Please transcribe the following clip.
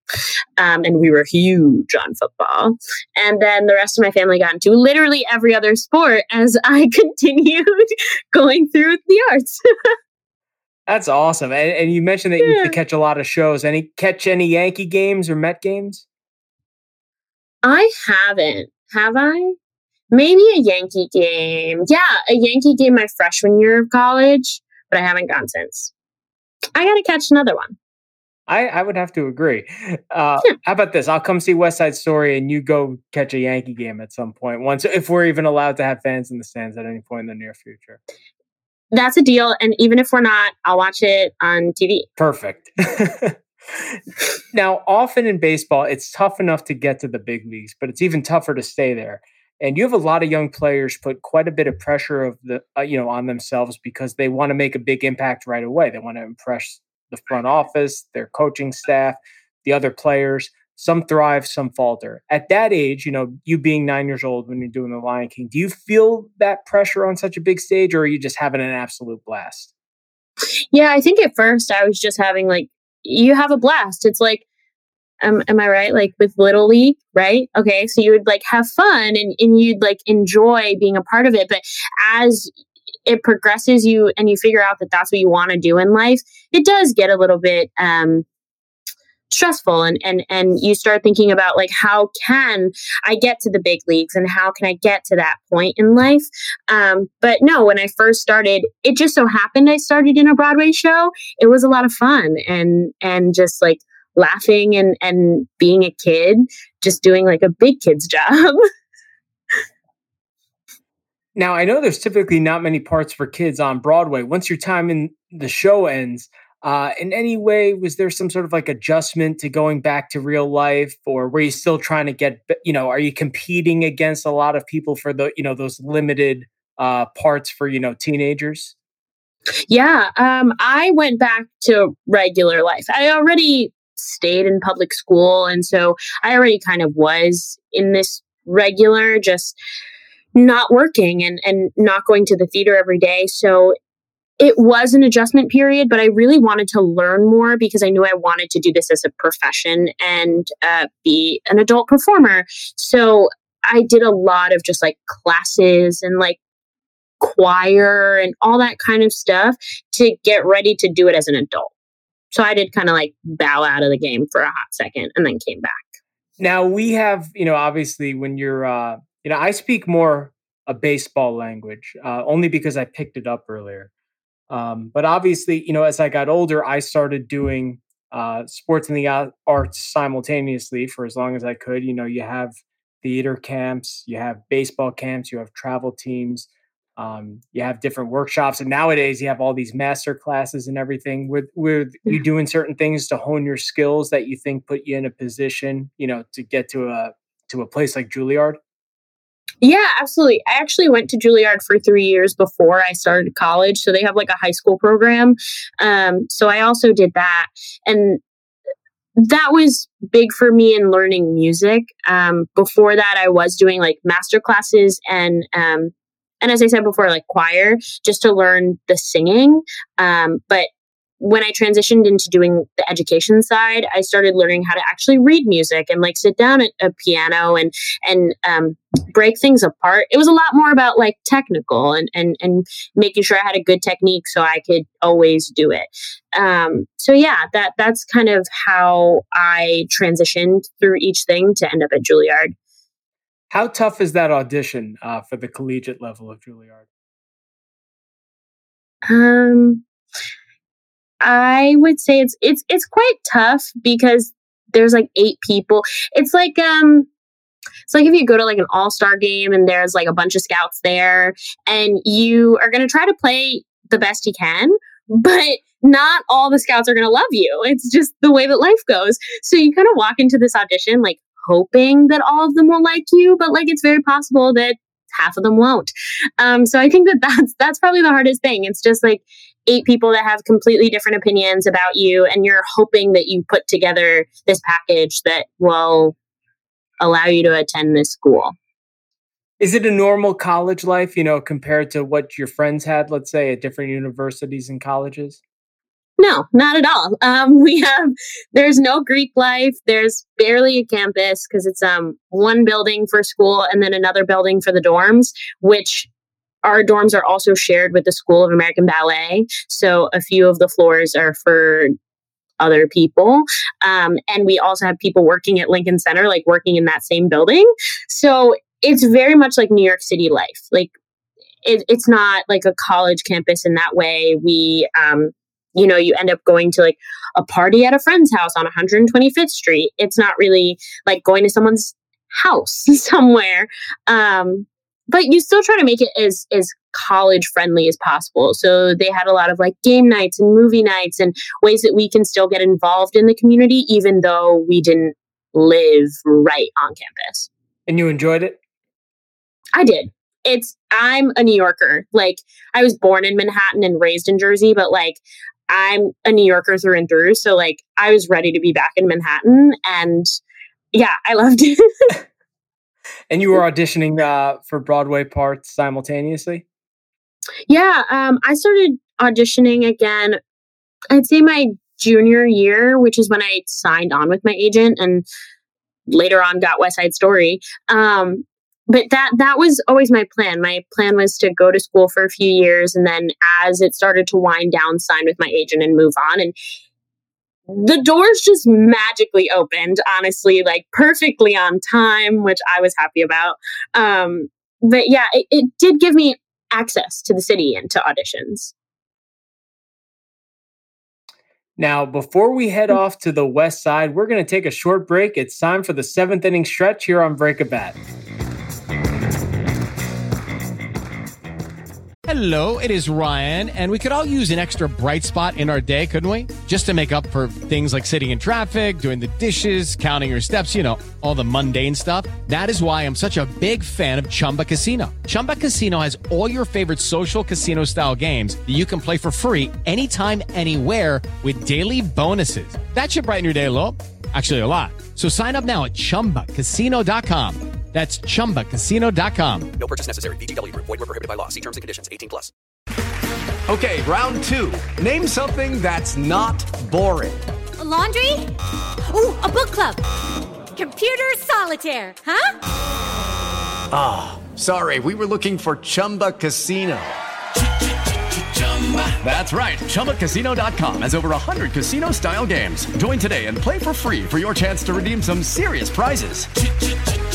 um, and we were huge on football and then the rest of my family got into literally every other sport as i continued going through the arts That's awesome. And, and, you mentioned that yeah. you catch a lot of shows. Any catch any Yankee games or Met games? I haven't. Have I? Maybe a Yankee game. Yeah, a Yankee game my freshman year of college, but I haven't gone since. I got to catch another one. I, I would have to agree. Uh, yeah. How about this? I'll come see West Side Story, and you go catch a Yankee game at some point. Once, if we're even allowed to have fans in the stands at any point in the near future. That's a deal, and even if we're not, I'll watch it on TV. Perfect. now, often in baseball, it's tough enough to get to the big leagues, but it's even tougher to stay there. And you have a lot of young players put quite a bit of pressure of the uh, you know on themselves because they want to make a big impact right away. They want to impress the front office, their coaching staff, the other players. Some thrive, some falter. At that age, you know, you being nine years old when you're doing the Lion King, do you feel that pressure on such a big stage, or are you just having an absolute blast? Yeah, I think at first I was just having like you have a blast. It's like, um, am I right? Like with Little League, right? Okay, so you would like have fun and, and you'd like enjoy being a part of it. But as it progresses you and you figure out that that's what you want to do in life, it does get a little bit um, stressful and and and you start thinking about like how can i get to the big leagues and how can i get to that point in life? Um, but no when i first started it just so happened i started in a broadway show. It was a lot of fun and and just like laughing and and being a kid just doing like a big kid's job. Now i know there's typically not many parts for kids on broadway. Once your time in the show ends uh, in any way, was there some sort of like adjustment to going back to real life, or were you still trying to get, you know, are you competing against a lot of people for the, you know, those limited uh, parts for, you know, teenagers? Yeah, um, I went back to regular life. I already stayed in public school, and so I already kind of was in this regular, just not working and and not going to the theater every day. So it was an adjustment period, but I really wanted to learn more because I knew I wanted to do this as a profession and uh, be an adult performer. So I did a lot of just like classes and like choir and all that kind of stuff to get ready to do it as an adult. So I did kind of like bow out of the game for a hot second and then came back. Now we have, you know, obviously when you're, uh, you know, I speak more a baseball language, uh, only because I picked it up earlier. Um, but obviously, you know, as I got older, I started doing uh, sports and the arts simultaneously for as long as I could. You know, you have theater camps, you have baseball camps, you have travel teams, um, you have different workshops, and nowadays you have all these master classes and everything. With with you doing certain things to hone your skills that you think put you in a position, you know, to get to a to a place like Juilliard. Yeah, absolutely. I actually went to Juilliard for three years before I started college. So they have like a high school program. Um, so I also did that. And that was big for me in learning music. Um, before that, I was doing like master classes and um, and as I said before, like choir, just to learn the singing. Um, but when I transitioned into doing the education side, I started learning how to actually read music and like sit down at a piano and and um, break things apart. It was a lot more about like technical and and and making sure I had a good technique so I could always do it. Um, so yeah, that that's kind of how I transitioned through each thing to end up at Juilliard. How tough is that audition uh, for the collegiate level of Juilliard? Um, I would say it's it's it's quite tough because there's like eight people. It's like um it's like if you go to like an all-star game and there's like a bunch of scouts there and you are going to try to play the best you can, but not all the scouts are going to love you. It's just the way that life goes. So you kind of walk into this audition like hoping that all of them will like you, but like it's very possible that half of them won't. Um, so I think that that's that's probably the hardest thing. It's just like eight people that have completely different opinions about you, and you're hoping that you put together this package that will allow you to attend this school. Is it a normal college life, you know, compared to what your friends had, let's say, at different universities and colleges? No, not at all. Um, we have there's no Greek life. There's barely a campus because it's um one building for school and then another building for the dorms, which our dorms are also shared with the School of American Ballet. So a few of the floors are for other people. Um, and we also have people working at Lincoln Center, like working in that same building. So it's very much like New York City life. Like it, it's not like a college campus in that way. We, um, you know, you end up going to like a party at a friend's house on 125th Street. It's not really like going to someone's house somewhere. Um, but you still try to make it as as college friendly as possible. So they had a lot of like game nights and movie nights and ways that we can still get involved in the community even though we didn't live right on campus. And you enjoyed it? I did. It's I'm a New Yorker. Like I was born in Manhattan and raised in Jersey, but like I'm a New Yorker through and through. So like I was ready to be back in Manhattan and yeah, I loved it. and you were auditioning uh, for Broadway parts simultaneously? Yeah, um, I started auditioning again, I'd say my junior year, which is when I signed on with my agent and later on got West Side Story. Um, but that that was always my plan. My plan was to go to school for a few years and then as it started to wind down, sign with my agent and move on. And the doors just magically opened, honestly, like perfectly on time, which I was happy about. Um, but yeah, it, it did give me access to the city and to auditions. Now, before we head off to the west side, we're going to take a short break. It's time for the seventh inning stretch here on Break a Bat. Hello, it is Ryan, and we could all use an extra bright spot in our day, couldn't we? Just to make up for things like sitting in traffic, doing the dishes, counting your steps, you know, all the mundane stuff. That is why I'm such a big fan of Chumba Casino. Chumba Casino has all your favorite social casino style games that you can play for free anytime, anywhere with daily bonuses. That should brighten your day a little. Actually, a lot. So sign up now at chumbacasino.com. That's chumbacasino.com. No purchase necessary. VGW Group. Void were prohibited by law. See terms and conditions. 18 plus. Okay, round two. Name something that's not boring. A laundry? Ooh, a book club. Computer solitaire, huh? Ah, sorry, we were looking for Chumba Casino. That's right. ChumbaCasino.com has over 100 casino style games. Join today and play for free for your chance to redeem some serious prizes.